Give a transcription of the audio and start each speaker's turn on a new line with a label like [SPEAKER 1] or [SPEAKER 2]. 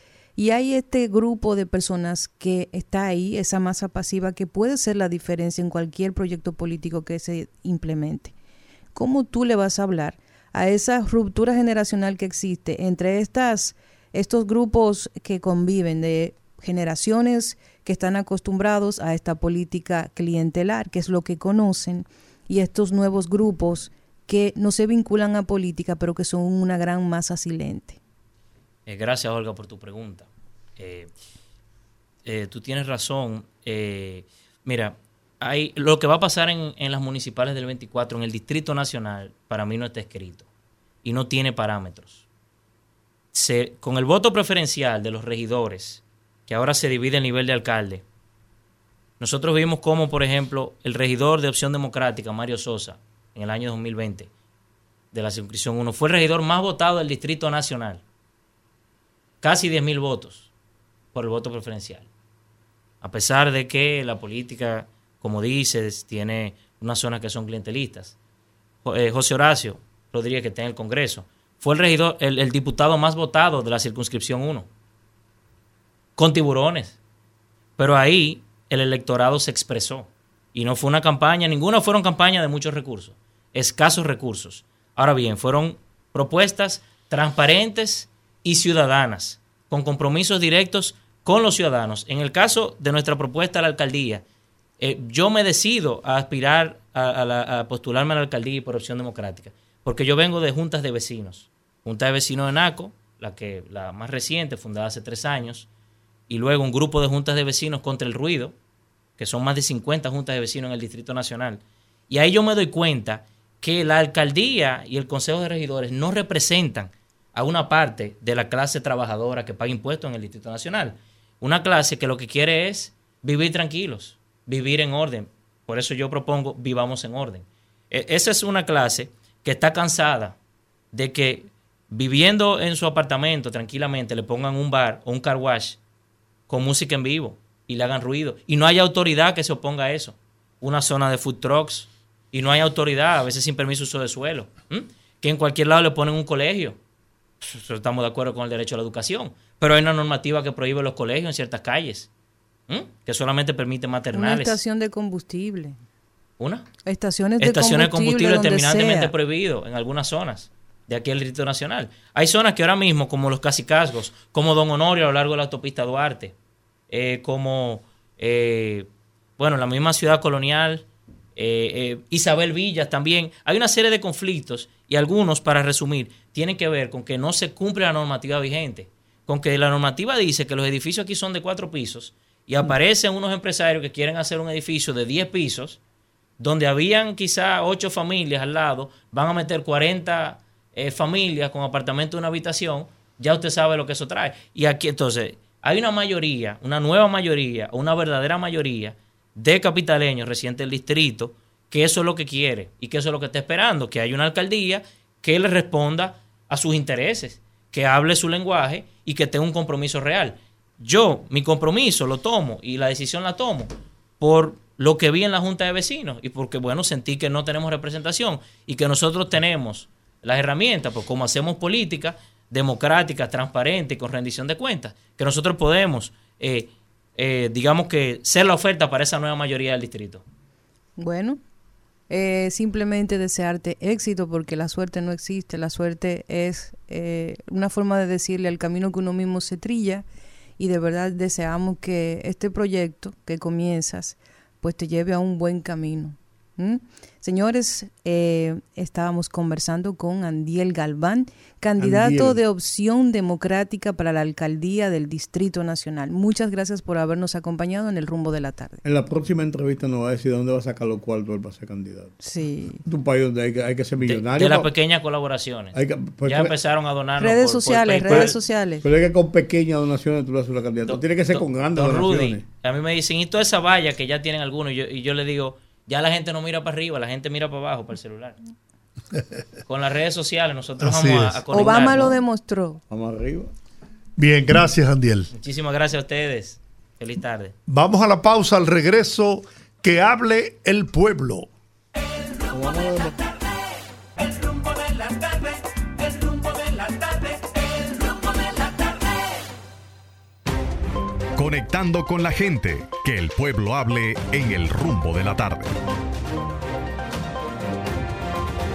[SPEAKER 1] y hay este grupo de personas que está ahí, esa masa pasiva, que puede ser la diferencia en cualquier proyecto político que se implemente. ¿Cómo tú le vas a hablar a esa ruptura generacional que existe entre estas, estos grupos que conviven de generaciones que están acostumbrados a esta política clientelar, que es lo que conocen, y estos nuevos grupos que no se vinculan a política, pero que son una gran masa silente.
[SPEAKER 2] Eh, gracias, Olga, por tu pregunta. Eh, eh, tú tienes razón. mira, hay, lo que va a pasar en, las municipales del 24, en el Distrito Nacional, para mí no está escrito y no tiene parámetros. Se, con el voto preferencial de los regidores, que ahora se divide el nivel de alcalde, nosotros vimos cómo, por ejemplo, el regidor de Opción Democrática, Mario Sosa, en el año 2020, de la circunscripción 1, fue el regidor más votado del Distrito Nacional. Casi 10.000 votos por el voto preferencial. A pesar de que la política, como dices, tiene unas zonas que son clientelistas. Eh, José Horacio Rodríguez, que está en el Congreso, fue el regidor, el, diputado más votado de la circunscripción 1. Con tiburones. Pero ahí el electorado se expresó. Y no fue una campaña, ninguna fueron campañas de muchos recursos, escasos recursos. Ahora bien, fueron propuestas transparentes y ciudadanas, con compromisos directos con los ciudadanos. En el caso de nuestra propuesta a la alcaldía, eh, yo me decido a aspirar a, postularme a la alcaldía por opción democrática, porque yo vengo de juntas de vecinos. Junta de vecinos de NACO, la, que, la más reciente, fundada hace tres años, y luego un grupo de juntas de vecinos contra el ruido, que son más de 50 juntas de vecinos en el Distrito Nacional. Y ahí yo me doy cuenta que la alcaldía y el Consejo de Regidores no representan a una parte de la clase trabajadora que paga impuestos en el Distrito Nacional. Una clase que lo que quiere es vivir tranquilos, vivir en orden. Por eso yo propongo vivamos en orden. E, esa es una clase que está cansada de que viviendo en su apartamento tranquilamente le pongan un bar o un car wash con música en vivo y le hagan ruido. Y no hay autoridad que se oponga a eso. Una zona de food trucks y no hay autoridad, a veces sin permiso uso de suelo. Que en cualquier lado le ponen un colegio. Estamos de acuerdo con el derecho a la educación. Pero hay una normativa que prohíbe los colegios en ciertas calles. Que solamente permite maternales.
[SPEAKER 1] Una estación de combustible.
[SPEAKER 2] ¿Una?
[SPEAKER 1] Estaciones de
[SPEAKER 2] Estaciones
[SPEAKER 1] combustible.
[SPEAKER 2] de combustible terminantemente prohibido en algunas zonas de aquí del Distrito Nacional. Hay zonas que ahora mismo, como los Casicasgos, como Don Honorio a lo largo de la autopista Duarte, eh, como, eh, bueno, la misma ciudad colonial, eh, Isabel Villas también. Hay una serie de conflictos y algunos, para resumir, tienen que ver con que no se cumple la normativa vigente, con que la normativa dice que los edificios aquí son de cuatro pisos y aparecen unos empresarios que quieren hacer un edificio de diez pisos, donde habían quizá ocho familias al lado, van a meter 40 familias con apartamento de una habitación, ya usted sabe lo que eso trae. Y aquí entonces, hay una mayoría, una nueva mayoría, una verdadera mayoría de capitaleños residentes del distrito que eso es lo que quiere y que eso es lo que está esperando, que haya una alcaldía que le responda a sus intereses, que hable su lenguaje y que tenga un compromiso real. Yo, mi compromiso lo tomo y la decisión la tomo por lo que vi en la Junta de Vecinos y porque, bueno, sentí que no tenemos representación y que nosotros tenemos las herramientas, pues como hacemos política, democrática, transparente y con rendición de cuentas, que nosotros podemos, eh, eh, digamos que, ser la oferta para esa nueva mayoría del distrito.
[SPEAKER 1] Bueno, eh, simplemente desearte éxito porque la suerte no existe, la suerte es una forma de decirle al camino que uno mismo se trilla y de verdad deseamos que este proyecto que comienzas pues te lleve a un buen camino. Señores, eh, estábamos conversando con Andiel Galván, candidato de opción democrática para la alcaldía del Distrito Nacional. Muchas gracias por habernos acompañado en el rumbo de la tarde.
[SPEAKER 3] En la próxima entrevista nos va a decir dónde va a sacar los cuartos él para ser candidato.
[SPEAKER 1] Sí.
[SPEAKER 3] Es un país donde hay que, ser millonario.
[SPEAKER 2] De, las pequeñas colaboraciones.
[SPEAKER 3] Pues,
[SPEAKER 2] ya empezaron a donar.
[SPEAKER 1] Redes sociales, redes sociales.
[SPEAKER 3] Pero es que con pequeñas donaciones tú vas a hacer la candidata. Tiene que ser con grandes donaciones.
[SPEAKER 2] a mí me dicen, y toda esa valla que ya tienen algunos, y yo le digo ya la gente no mira para arriba, la gente mira para abajo, para el celular. Con las redes sociales nosotros vamos a, conectar.
[SPEAKER 1] Obama lo demostró.
[SPEAKER 3] Vamos arriba.
[SPEAKER 4] Bien, gracias, Andiel.
[SPEAKER 2] Muchísimas gracias a ustedes. Feliz tarde.
[SPEAKER 4] Vamos a la pausa, al regreso, que hable el pueblo.
[SPEAKER 5] Conectando con la gente, que el pueblo hable en el rumbo de la tarde.